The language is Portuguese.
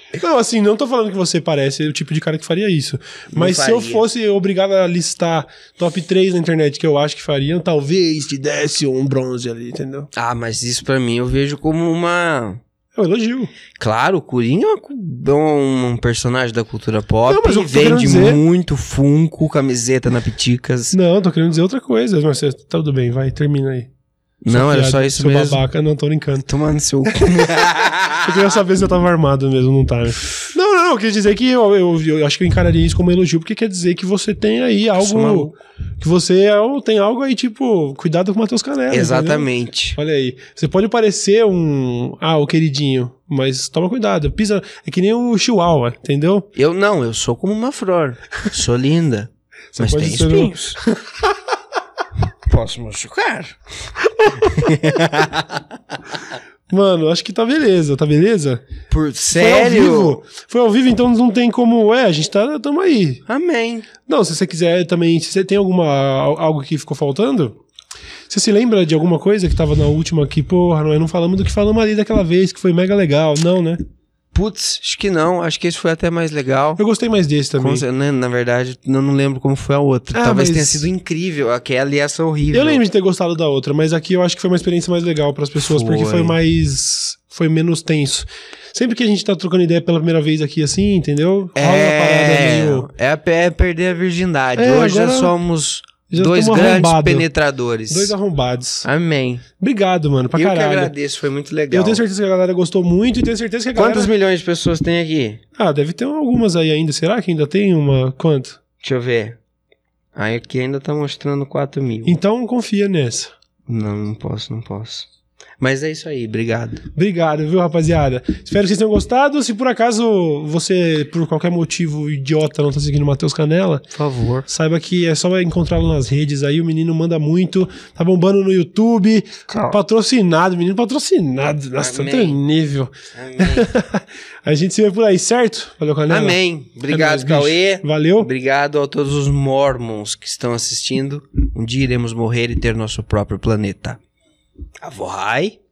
Não, assim, não tô falando que você parece o tipo de cara que faria isso. Mas se eu faria. fosse obrigado a listar top 3 na internet que eu acho que fariam, talvez te desse um bronze ali, entendeu? Ah, mas isso pra mim eu vejo como uma. É um elogio. Claro, o Coringa é uma cu- é um, um personagem da cultura pop. Não, mas eu tô querendo vende dizer- muito Funko, camiseta na Piticas. Não, tô querendo dizer outra coisa, mas você- tá tudo bem, vai, termina aí. Não, Sua era piada, só isso seu mesmo. babaca, não tô brincando. Tomando seu cu. Ah. Eu queria saber se eu tava armado mesmo, não tá. né? Não, não, não, eu queria dizer que eu, eu- eu acho que eu encararia isso como elogio, porque quer dizer que você tem aí Sou algo. maluco. Que você é um- tem algo aí, tipo, cuidado com o Matheus Canela. entendeu? Exatamente. Olha aí. Você pode parecer um. Ah, o queridinho. Mas toma cuidado. Pisa. É que nem o Chihuahua, entendeu? Eu não, eu sou como uma flor. Sou linda. Você mas pode tem ser um- espinhos. Posso machucar? Mano, acho que tá beleza, tá beleza? Por Foi ao sério? vivo. Foi ao vivo, então não tem como. É, a gente tá. Tamo aí. Amém. Não, se você quiser também, se você tem alguma al- algo que ficou faltando, você se lembra de alguma coisa que tava na última que, porra, nós não falamos do que falamos ali daquela vez, que foi mega legal, não, né? Putz, acho que não. Acho que esse foi até mais legal. Eu gostei mais desse também. Com cer- né, Na verdade, eu não lembro como foi a outra. Ah, Talvez mas- tenha sido incrível. Aquela e essa horrível. Eu lembro de ter gostado da outra, mas aqui eu acho que foi uma experiência mais legal pras pessoas, porque Foi. foi mais foi menos tenso. Sempre que a gente tá trocando ideia pela primeira vez aqui assim, entendeu? Rola uma É, é, a pe- é perder a virgindade. É, Hoje já agora- somos já dois tamo grandes arrombado. penetradores. dois arrombados. Amém. Obrigado, mano, pra eu que caralho. agradeço, foi muito legal. Eu tenho certeza que a galera gostou muito e tenho certeza que a galera Quantos milhões de pessoas tem aqui? Ah, deve ter algumas aí ainda. Será que ainda tem uma? Quanto? Deixa eu ver. Aí aqui ainda tá mostrando 4 mil. Então confia nessa. Não, não posso, não posso. Mas é isso aí, obrigado. Obrigado, viu, rapaziada? Espero que vocês tenham gostado. Se por acaso você, por qualquer motivo idiota, não tá seguindo o Matheus Canela, Por favor. saiba que é só encontrá-lo nas redes aí. O menino manda muito. Tá bombando no YouTube. Patrocinado, menino patrocinado. Nossa, Amém. tanto nível. Amém. A gente se vê por aí, certo? Valeu, Canela. Amém. É Obrigado, nóis, bicho. Cauê. Valeu. Obrigado a todos os mormons que estão assistindo. Um dia iremos morrer e ter nosso próprio planeta. Ah, vai.